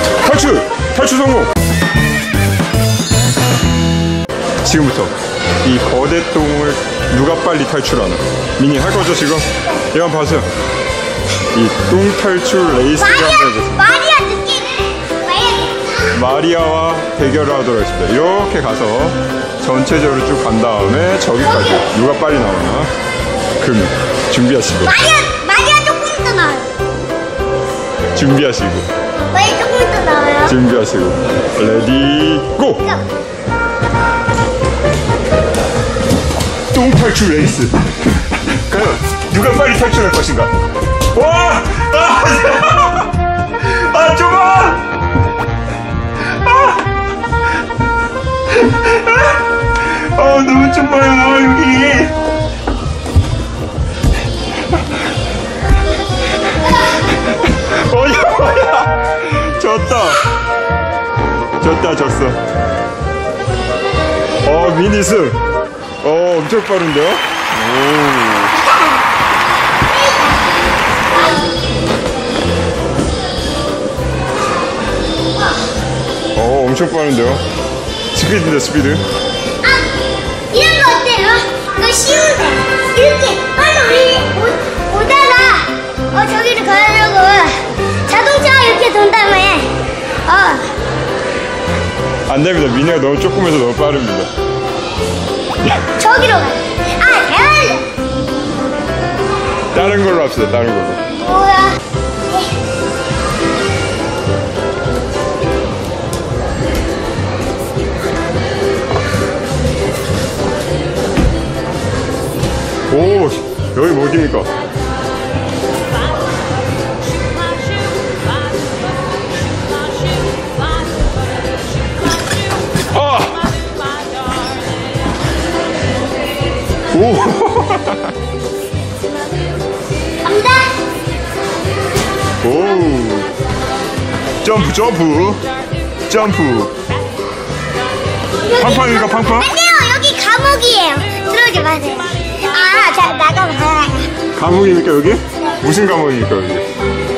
탈출! 탈출 성공! 지금부터 이 거대 똥을 누가 빨리 탈출하나? 미니 할 거죠 지금? 한번 봐세요. 이 똥 탈출 레이스를 한번 해보세요. 마리아 느낌 마리아 마리아와 대결을 하도록 하겠습니다. 이렇게 가서 전체적으로 쭉 간 다음에 저기까지 누가 빨리 나오나? 그럼 준비하시고 마리아 준비하시고 마리아 조금 있다 나와요 준비하시고 레디 고! 똥 탈출 레이스 과연 누가 빨리 탈출할 것인가? 와! 아! 아 좁아! 아! 아 너무 좁아요 여기 졌다 졌다 졌어 어 미니스 어 엄청 빠른데요? 오 어, 엄청 빠른데요? 스피드인데, 스피드. 아 이런 거 어때요? 이거 쉬운데 이렇게 아니 우리 오, 오다가 어 저기를 가려고 자동차 이렇게 돈 다음에 어안 됩니다. 미니가 너무 조금해서 너무 빠릅니다. 저기로 가 아 대박 다른 걸로 합시다, 다른 걸로. 뭐야 오, 여기 뭐 어디입니까? 오! 갑니다 오! 점프, 점프! 점프! 팡팡입니까, 팡팡? 안돼요 여기 감옥이에요 들어오지 마세요 아자 나가봐 감옥입니까, 여기? 무슨 감옥입니까, 여기?